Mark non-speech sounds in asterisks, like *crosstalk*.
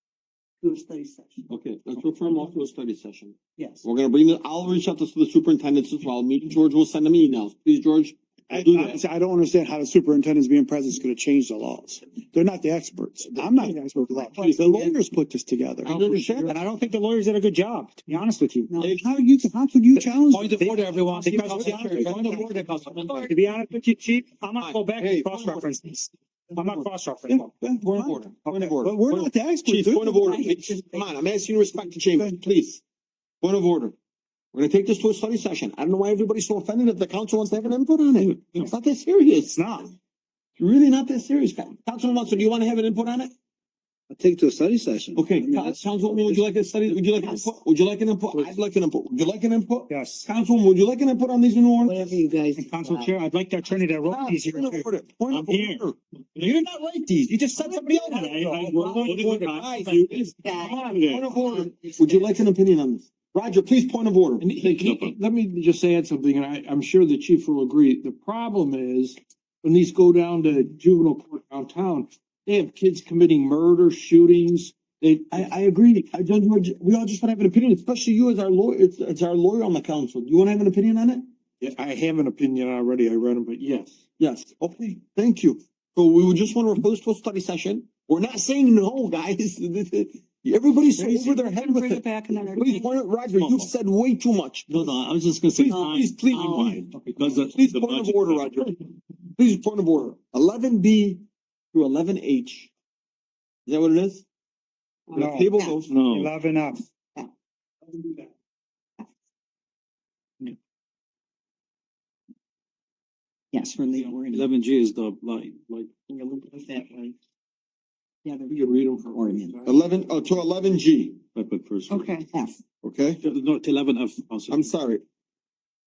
to a study session, Okay, let's refer them off to a study session. yes. We're gonna bring the, I'll reach out to the superintendents as well. Me and George will send them emails. Please, George. I, do I, that. see, I don't understand how the superintendent's being present is gonna change the laws. They're not the experts. I'm not the expert. with law. The lawyers put this together. I understand And I don't think the lawyers did a good job, to be honest with you. No, How you, how could you challenge? Point of order, everyone. Because- Council Chair, point of order, Councilman. To be honest with you, chief, I'm not go back Hey, and cross reference these. I'm not cross Yeah, referencing. yeah, Point of fine. order, point of order. But we're not the experts. Chief, They're point of the order. lawyers. Come on, I'm asking you to respect the chamber, please. Point of order. We're gonna take this to a study session. I don't know why everybody's so offended if the council wants to have an input on it. It's not that serious. It's not. It's really not that serious. Councilman Watson, do you wanna have an input on it? I'll take to a study session. Okay, Councilwoman, would you like a study, would you like, an Yes. input? would you like an input? I'd like an input. Would you like an input? Yes. Councilwoman, would you like an input on these new ordinance? whatever you guys. And Council Chair, I'd like the attorney that wrote Ah, these here. Point of too. order, point of I'm here. order. You did not write these. You just sent somebody else. I- I- Point of order. Guys, you- That- Point of order. Would you like an opinion on this? Roger, please, point of order. And the key- let me just add something, and I, I'm sure the chief will agree. The problem is when these go down to juvenile court downtown, they have kids committing murder, shootings. They, I, I agree. I don't, we all just wanna have an opinion, especially you as our lawyer, it's, it's our lawyer on the council. Do you wanna have an opinion on it? Yeah, I have an opinion already. I read them, but yes. Yes, okay, thank you. So we would just wanna refer this to a study session. We're not saying no, guys. *laughs* Everybody's so over their head with Bring it it. back another. Please, point of- Roger, you've said way too much. No, no, I was just gonna say. Please, time- please, please, time-wise, please. Because the. Please, the point of budget- order, Roger. Please, point of order. Eleven B through eleven H. Is that what it is? The uh, No. table goes, No, Eleven up. Yes, we're leaving, we're gonna Eleven G is the line, like. go that way. The other You can read them for ordinance. eleven, uh, to eleven G, I put first. reading. Okay. F. okay? No, till eleven F also. I'm sorry.